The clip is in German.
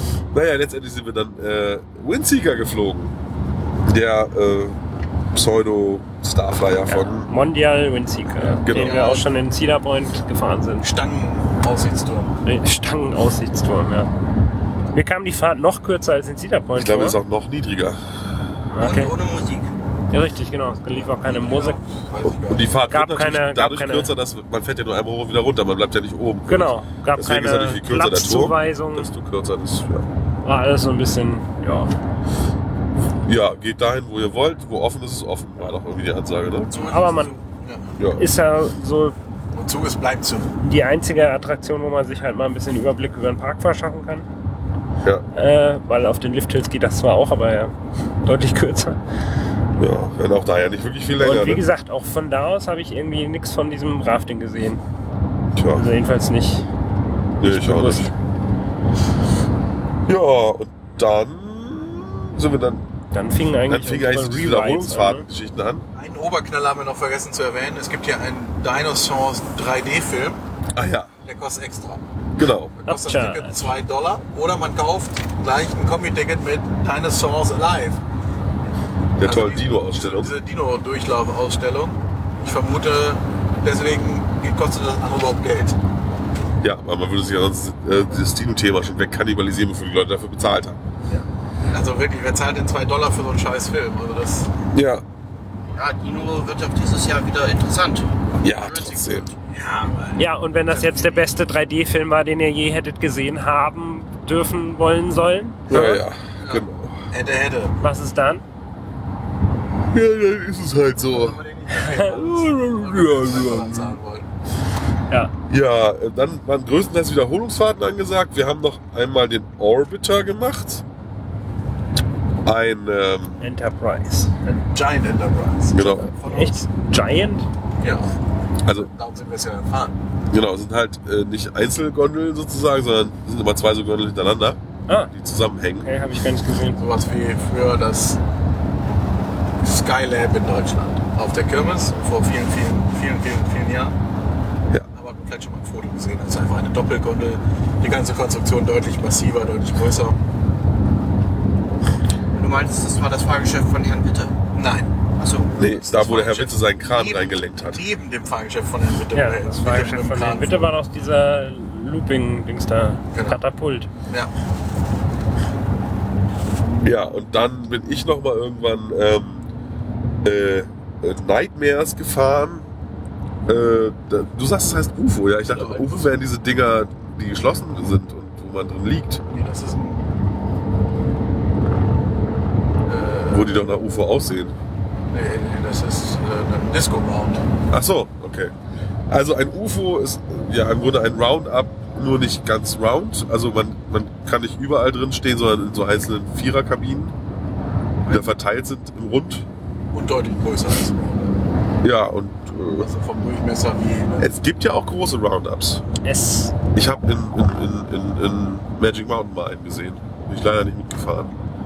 Naja, letztendlich sind wir dann äh, Windseeker geflogen. Der äh, Pseudo-Starflyer von Mondial Windseeker, genau. den wir auch schon in Cedar Point gefahren sind. Stangen-Aussichtsturm. Stangenaussichtsturm, ja. Mir kam die Fahrt noch kürzer als in Cedar Point. Ich glaube, vor. ist auch noch niedriger. okay. Und ohne Musik. Ja, richtig, genau. Es lief auch keine Musik. Weiß ich gar Und nicht. die Fahrt Gab wird natürlich keine- gab dadurch keine- kürzer, dass man fährt ja nur einmal hoch und wieder runter, man bleibt ja nicht oben. Genau, gab Deswegen ist keine natürlich viel kürzer der Turm. Platzzuweisung. Desto kürzer ist ja. War alles so ein bisschen, ja. ja, geht dahin, wo ihr wollt, wo offen ist, ist offen. War doch irgendwie die Ansage, ne? Zug ist Aber man- Zug. Ja. Ja. Ist ja so Und Zug ist bleibt Zug. die einzige Attraktion, wo man sich halt mal ein bisschen Überblick über den Park verschaffen kann. Ja. Äh, weil auf den Lifthills geht das zwar auch, aber ja, deutlich kürzer. ja, wenn auch da ja nicht wirklich viel länger. Und wie ne? gesagt, auch von da aus habe ich irgendwie nichts von diesem Rafting gesehen. Tja, Also jedenfalls nicht. nee, ich auch bewusst. nicht. Ja, und dann sind wir dann, Dann fing dann eigentlich, fing eigentlich unsere diese Rewrites an, ne? Wiederholungsfahrtengeschichten an. Einen Oberknaller haben wir noch vergessen zu erwähnen. Es gibt hier einen Dinosaurs 3D-Film. Ah ja, Der kostet extra. genau. Da kostet Upcharge. das Ticket 2 Dollar. Oder man kauft gleich ein Kombi-Ticket mit Dinosaurs Alive. Der tollen die- Dino-Ausstellung. Diese Dino-Durchlauf-Ausstellung. Ich vermute, deswegen kostet das auch überhaupt Geld. Ja, aber man würde sich ja sonst äh, dieses Dino-Thema schon wegkannibalisieren, bevor die Leute dafür bezahlt haben. Also wirklich, wer zahlt denn 2 Dollar für so einen scheiß Film? Also das, Ja, Ja, Dino wird auch dieses Jahr wieder interessant. ja, trotzdem. ja, ne? Ja, und wenn das jetzt der beste 3D-Film war, den ihr je hättet gesehen haben dürfen, wollen, sollen, Ja, ja, genau. hätte, hätte. was ist dann? Ja, dann ist es halt so. Wenn wir den nicht zahlen wollen. Ja, Ja, äh, dann waren größtenteils Wiederholungsfahrten angesagt. Wir haben noch einmal den Orbiter gemacht. Ein, ähm, Enterprise. Giant Enterprise. Genau. Von uns. Echt? Giant? Ja. also Darum sind wir es ja erfahren. genau, es sind halt äh, nicht Einzelgondeln sozusagen, sondern es sind immer zwei so Gondeln hintereinander, Ah, die zusammenhängen. okay, habe ich gar nicht gesehen. Sowas wie früher das Skylab in Deutschland. Auf der Kirmes vor vielen, vielen, vielen, vielen, vielen Jahren. Ja. Aber man vielleicht schon mal ein Foto gesehen. Das ist einfach eine Doppelgondel. Die ganze Konstruktion deutlich massiver, deutlich größer. Du meinst, das war das Fahrgeschäft von Herrn Bitte? Nein. Achso. Nee, da wo der Herr Witze seinen Kran Neben- reingelenkt hat. Neben dem Fahrgeschäft von Herrn Witte. Ja, Äh, das mit war dem- ja schon mit dem von Kran. denen. Bitte war noch dieser Looping-Dings da. Genau. Katapult. Ja. Ja, und dann bin ich nochmal irgendwann ähm, äh, äh, Nightmares gefahren. Äh, da, du sagst, es heißt UFO, ja. Ich dachte, Genau. UFO wären diese Dinger, die geschlossen sind und wo man drin liegt. Nee, das ist ein. Wo die doch nach UFO aussehen. Nee, nee, das ist äh, ein Disco-Round. Ach so, okay. Also ein UFO ist äh, ja im Grunde ein Roundup, nur nicht ganz round. Also man, man kann nicht überall drin stehen, sondern in so einzelnen Viererkabinen, die da verteilt sind im Rund. Und deutlich größer als Ja, und äh, also vom Durchmesser wie. es gibt ja auch große Roundups. Es. Ich habe in, in, in, in, in Magic Mountain mal einen gesehen. Bin ich leider nicht mitgefahren.